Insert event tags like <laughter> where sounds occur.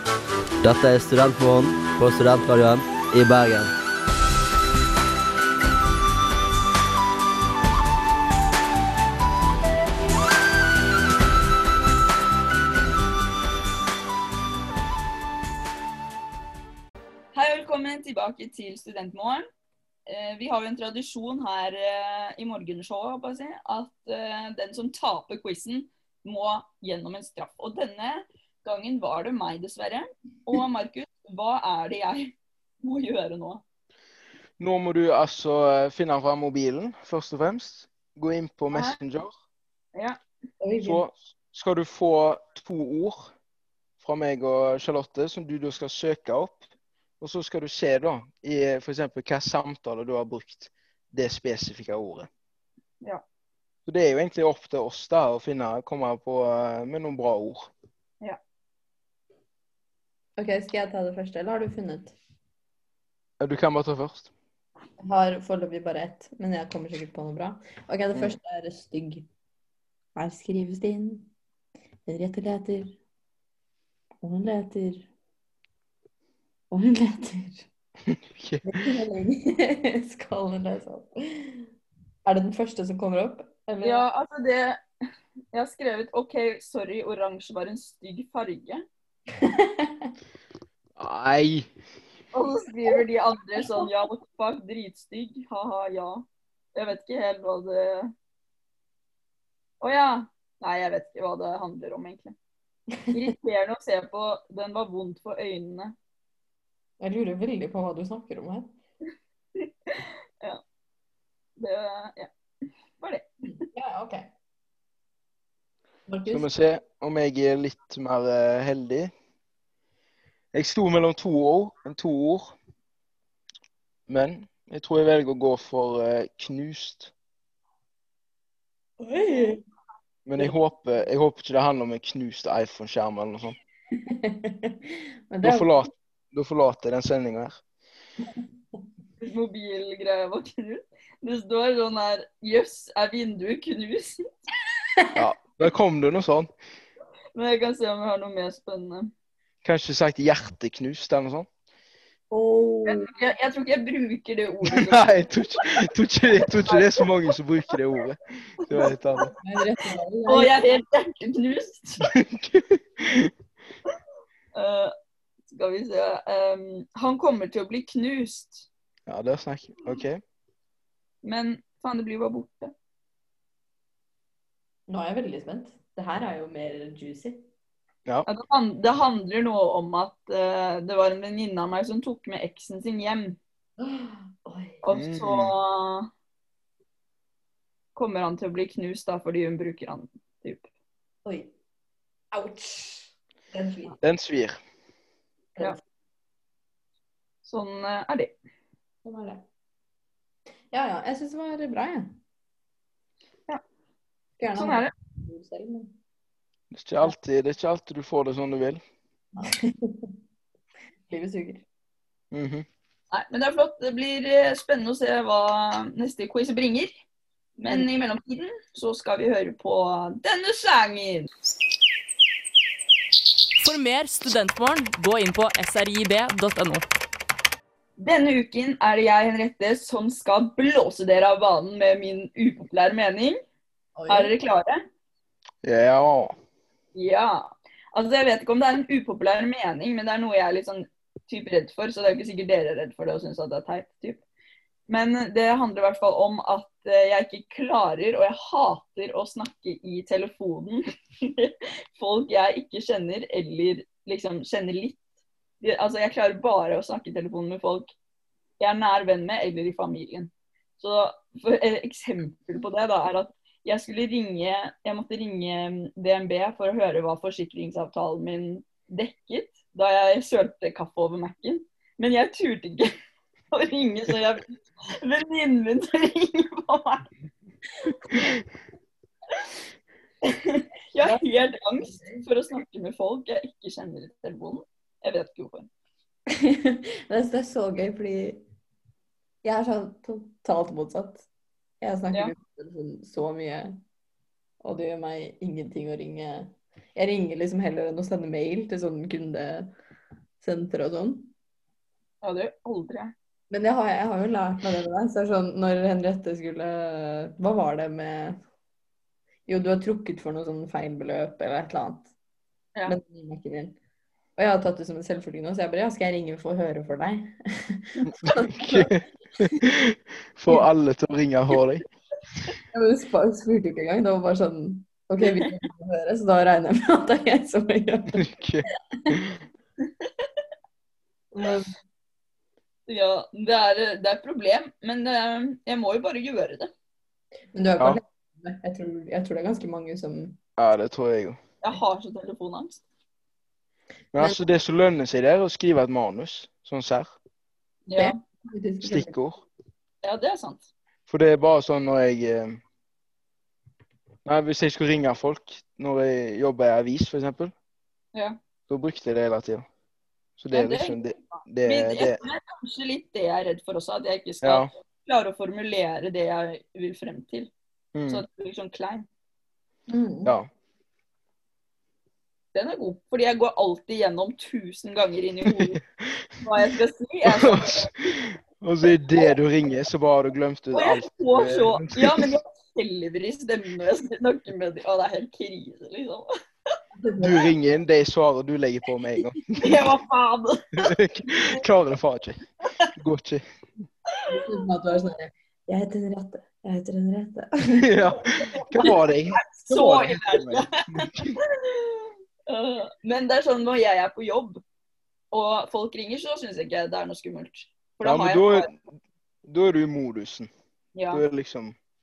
Dette er Studentmorgen på Studentradioen i Bergen. Hei og velkommen tilbake til Studentmorgen. Eh, Vi har jo en tradisjon her eh, i morgenshowet håper jeg, å si, at eh, den som taper quizen, må gjennom en straff. Og denne gangen var det meg, dessverre. Og Markus, hva er det jeg må gjøre nå? Nå må du altså eh, finne fram mobilen, først og fremst. Gå inn på Messenger. Ja. Så skal du få to ord fra meg og Charlotte som du da skal søke opp. Og så skal du se da, i f.eks. hva samtaler du har brukt det spesifikke ordet. Ja. Så Det er jo egentlig opp til oss da, å finne, komme på eh, med noen bra ord. Ok, Skal jeg ta det første, eller har du funnet? Ja, Du kan bare ta først. <laughs> Jeg har foreløpig bare ett, men jeg kommer sikkert på noe bra. Ok, Det Mm. første er stygg. Her skrives det inn. Den rette leter. Og hun leter. Og hun leter. Det er ikke lenger. <laughs> Skallen er sånn. Er det den første som kommer opp? eller? Ja, altså det Jeg har skrevet OK, sorry, oransje var en stygg farge. Nei! Og så skriver de andre sånn ja, what the fuck, dritstygg, ha-ha, ja. Jeg vet ikke helt hva det Å ja. Nei, jeg vet ikke hva det handler om, egentlig. Irriterende å se på. Den var vondt for øynene. Jeg lurer veldig på hva du snakker om her. Ja. Det ja. var det. Ja, OK. Skal vi se om jeg er litt mer eh, heldig. Jeg sto mellom to ord, to ord. Men jeg tror jeg velger å gå for eh, knust. Oi. <laughs> Men jeg håper, jeg håper ikke det handler om en knust iPhone-skjerm eller noe sånt. Men Da det er jo forlater, da forlater jeg den sendinga her. Mobilgreia var knust. Det står sånn her Jøss, er vinduet knust? Ja, Der kom det noe sånt. Men jeg kan se om vi har noe mer spennende. Kanskje sagt hjerteknust eller noe sånt. <laughs> Jeg, tror ikke- jeg, jeg tror ikke jeg bruker det ordet. <laughs> Nei, jeg tror ikke, jeg tror ikke, jeg tror ikke det er så mange som bruker det ordet. Det var helt annet. <laughs> Å, jeg er helt hjerteknust. Eh, skal vi se ehm, Han kommer til å bli knust, Ja, der snakker vi. OK. men faen, det blir jo bare borte. Nå er jeg veldig spent. Det her er jo mer juicy. <gasps> Ja. det, han, det handler noe om at eh, det var en venninne av meg som tok med eksen sin hjem. Og så kommer han til å bli knust da, fordi hun bruker han. Typ. Oi. Ouch. Den svir. Den svir. Ja. Sånn eh, er det. Sånn er det. Ja, ja. Jeg syns det var bra, jeg. Ja. Skulle gjerne Sånn ha er det. hatt selv, men- Det er, ikke alltid, det er ikke alltid du får det som du vil. Livet suger. Mhm. Nei, men det er flott. Det blir eh, spennende å se hva neste quiz bringer. Men i mellomtiden så skal vi høre på denne sangen. For mer studentmorgen, gå inn på srib.no. Denne uken er det jeg, Henriette, som skal blåse dere av banen med min upopulære mening. Er dere klare? Ja. Ja. Altså, jeg vet ikke om det er en upopulær mening, men det er noe jeg er litt sånn typ redd for, så det er jo ikke sikkert dere er redd for det og syns at det er teit. Typ. Men det handler i hvert fall om at eh, jeg ikke klarer, og jeg hater å snakke i telefonen. <laughs> Folk jeg ikke kjenner, eller liksom kjenner litt. Det- Altså, jeg klarer bare å snakke i telefonen med folk jeg er nær venn med, eller i familien. Så for et eksempel på det da, er at jeg skulle ringe Jeg måtte ringe mm, DNB for å høre hva forsikringsavtalen min dekket da jeg sølte kaffe over Mac-en. Men jeg turte ikke <laughs> å ringe, så jeg venninnen min til å ringe på meg. <laughs> Jeg har helt angst for å snakke med folk jeg ikke kjenner i telefonen. Jeg vet ikke hvorfor. <laughs> Men jeg synes det er så gøy, fordi jeg er sånn totalt motsatt. Jeg snakker Ja. ikke på telefonen så mye, og det gjør meg ingenting å ringe. Jeg ringer liksom heller enn å sende mail til sånn kundesenter og sånn. Ja, det gjør aldri jeg. Men jeg har, jeg har jo lært meg det med deg. Så det er sånn, når Henriette skulle Hva var det med Jo, du har trukket for noe sånn feil beløp eller et eller annet. Ja. Men den gikk ikke inn. Og jeg har tatt det som en selvfølge nå, så jeg bare Ja, skal jeg ringe for å høre for deg? <laughs> <laughs> Får alle til å ringe for deg. Ja, men Hun spa- spurte jo ikke engang. Det var bare sånn OK, vi kan ikke høre, så da regner jeg med at det er jeg som gjør det. Men, Ja, det er, det er et problem, men eh, jeg må jo bare gjøre det. men du er Ja. ikke alene. Jeg tror, jeg tror det er ganske mange som <laughs> Ja, det tror jeg òg. Jeg har så telefonangst. Men altså, det som lønner seg der, er å skrive et manus. Sånn serr. Ja. Stikkord. ja, det er sant. For det er bare sånn når jeg eh, Nei, hvis jeg skulle ringe folk når jeg jobber i avis, for eksempel, Ja. da brukte jeg det hele tida. Så det Ja, er det er liksom Det, det, Men jeg- det, det er kanskje litt det jeg er redd for også, at jeg ikke skal Ja. klare å formulere det jeg vil frem til. Mm. Så at det blir sånn klein. Mm. ja. Den er god, fordi jeg går alltid gjennom tusen ganger inn i <laughs> hodet hva jeg skal si. Jeg er Og sånn, så- <laughs> Og så idet du ringer, så bare har du glemt ut og jeg alt. får så Ja, men jeg skjelver i stemmen når jeg snakker med dem. Å, det er helt krise, liksom. <laughs> Du ringer inn, de svarer, du legger på med en <laughs> gang. Ja, hva faen? <laughs> Klarer det faen ikke. Det Går <laughs> ikke. Uten at du er sånn der, Jeg heter Henriette. Jeg heter Henriette. Ja. Hva var det jeg Så hva var det jeg ille er kom med? Øh, Men det er sånn når jeg er på jobb, og folk ringer, så syns jeg ikke det er noe skummelt. For Ja, da men har da, jeg da er du i modusen. Ja. Da er det liksom